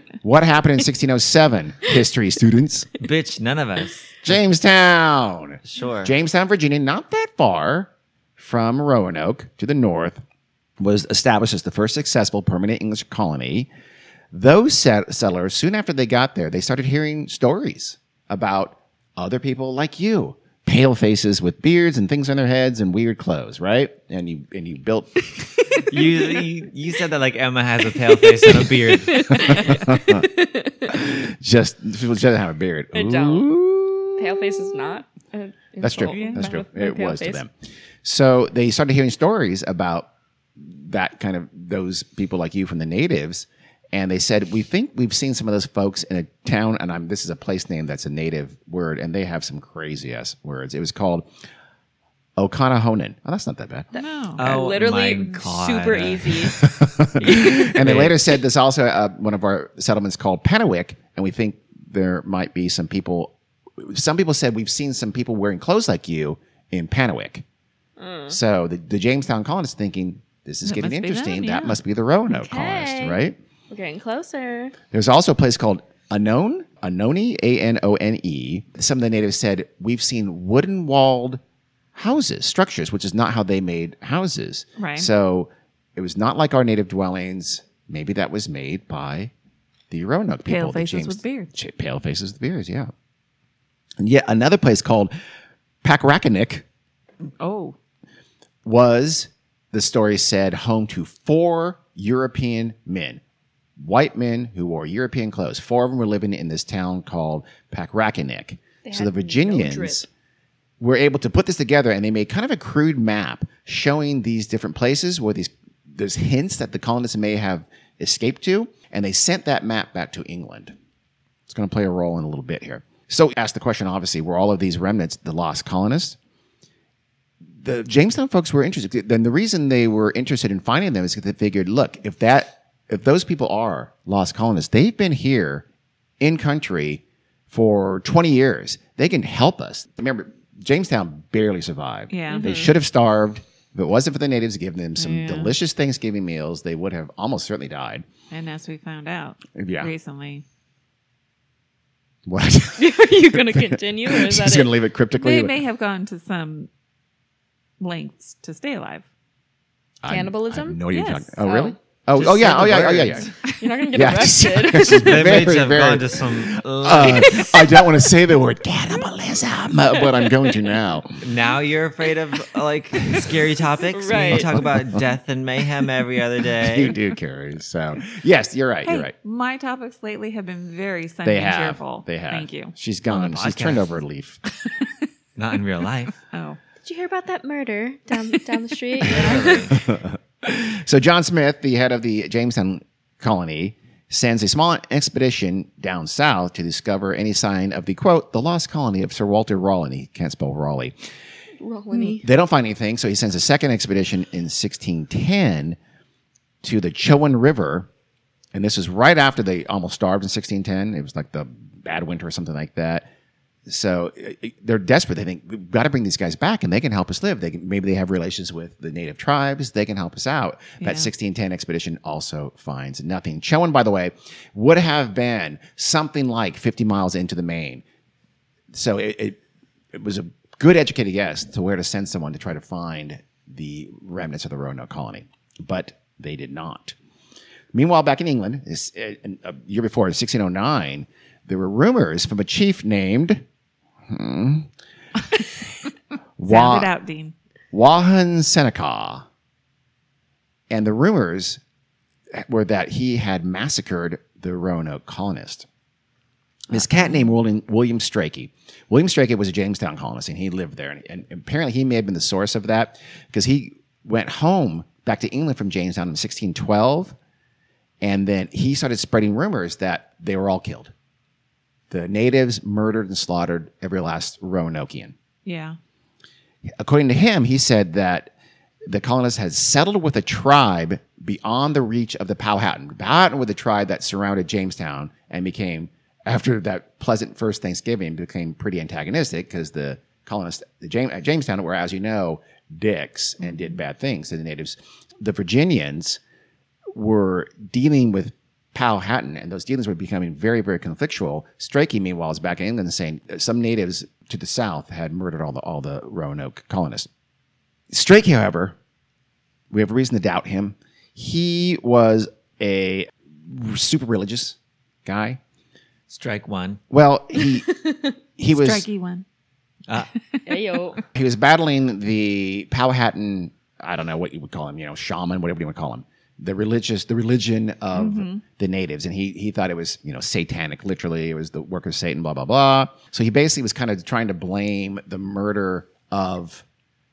what happened in 1607? History students. Bitch, none of us. Jamestown. Sure. Jamestown, Virginia, not that far from Roanoke to the north, was established as the first successful permanent English colony. Those set- settlers, soon after they got there, they started hearing stories about other people like you. Pale faces with beards and things on their heads and weird clothes, right? And you and you built you, you you said that like Emma has a pale face and a beard. just doesn't have a beard. I don't. Ooh. Paleface is not. a That's true. insult. That's true. My- my It pale was to them. So they started hearing stories about that kind of those people like you from the natives, and they said we think we've seen some of those folks in a town, and I'm this is a place name that's a native word, and they have some crazy ass words. It was called Okanahonan. Oh, that's not that bad. No. Oh, Literally my God. super easy. and they later said there's also uh, one of our settlements called Panawick, and we think there might be some people. Some people said we've seen some people wearing clothes like you in Panawick. So the, the Jamestown colonists thinking this is That getting must be them, interesting. That must be the Roanoke colonists, right? We're getting closer. There's also a place called Anone, Anone, A N O N E. Some of the natives said we've seen wooden walled houses, structures, which is not how they made houses. Right. So it was not like our native dwellings. Maybe that was made by the Roanoke people. Pale faces with beards. Pale faces with beards, yeah. And yet another place called Packarackanick Oh. was the story said, home to four European men, white men who wore European clothes. Four of them were living in this town called Pakrakinik. So the had no Virginians were able to put this together and they made kind of a crude map showing these different places where these there's hints that the colonists may have escaped to, and they sent that map back to England. It's going to play a role in a little bit here. So, ask the question obviously, were all of these remnants the lost colonists? The Jamestown folks were interested. Then the reason they were interested in finding them is because they figured, look, if that if those people are lost colonists, they've been here in country for 20 years. They can help us. Remember, Jamestown barely survived. Yeah. They mm-hmm. should have starved. If it wasn't for the natives giving them some Yeah. delicious Thanksgiving meals, they would have almost certainly died. And as we found out Yeah. recently, What? Are you going to continue? Or is She's that going to leave it cryptically. they may have gone to some lengths to stay alive. I- I Cannibalism? have no idea you're Yes. talking- Oh, Oh. really? Oh. Oh, oh yeah, oh yeah, oh yeah, yeah. You're not going to get Yeah, just- arrested. this is They may very, have very- gone to some. Uh, I don't want to say the word cannibalism, but I'm going to now. now you're afraid of like scary topics. We Right. talk about death and mayhem every other day. You do, Carrie. So, yes, you're right. Hey, You're right. my topics lately have been very sunny They and cheerful. They have. Thank you. She's gone. She's turned over a leaf. Not in real life. Oh, Did you hear about that murder down down the street? Yeah. So John Smith, the head of the Jamestown colony, sends a small expedition down south to discover any sign of the quote, the lost colony of Sir Walter Raleigh. He can't spell Raleigh. Rolling. They don't find anything, so he sends a second expedition in 1610 to the Chowan River. And this is right after they almost starved in 1610. It was like the bad winter or something like that. So uh, they're desperate. They think we've got to bring these guys back, and they can help us live. They can, maybe they have relations with the native tribes. They can help us out. Yeah. That 1610 expedition also finds nothing. Chowan, by the way, would have been something like 50 miles into the main so it, it it was a good educated guess to where to send someone to try to find the remnants of the Roanoke colony, but they did not. Meanwhile, back in England, this, uh, a year before, in 1609, there were rumors from a chief named hmm, Wa- sound it out, Dean. Wahunsenacawh. And the rumors were that he had massacred the Roanoke colonist. This cat named William, William Strachey. William Strachey was a Jamestown colonist, and he lived there. And, and apparently, he may have been the source of that because he went home back to England from Jamestown in 1612, and then he started spreading rumors that they were all killed. The natives murdered and slaughtered every last Roanokean Yeah. according to him, he said that the colonists had settled with a tribe beyond the reach of the Powhatan. Powhatan were the tribe that surrounded Jamestown and became, after that pleasant first Thanksgiving, became pretty antagonistic because the colonists the at uh, Jamestown were, as you know, dicks and did mm-hmm. bad things to the natives. The Virginians were dealing with Powhatan, and those dealings were becoming very, very conflictual. Strachey, meanwhile, is back in England saying uh, some natives to the south had murdered all the all the Roanoke colonists. Strachey, however, we have reason to doubt him. He was a super religious guy. Strike one. Well, he he was Strikey one. Hey, yo. he was battling the Powhatan. I don't know what you would call him. You know, shaman, whatever you would call him. The religious, the religion of mm-hmm. the natives, and he he thought it was you know satanic. Literally, it was the work of Satan. Blah blah blah. So he basically was kind of trying to blame the murder of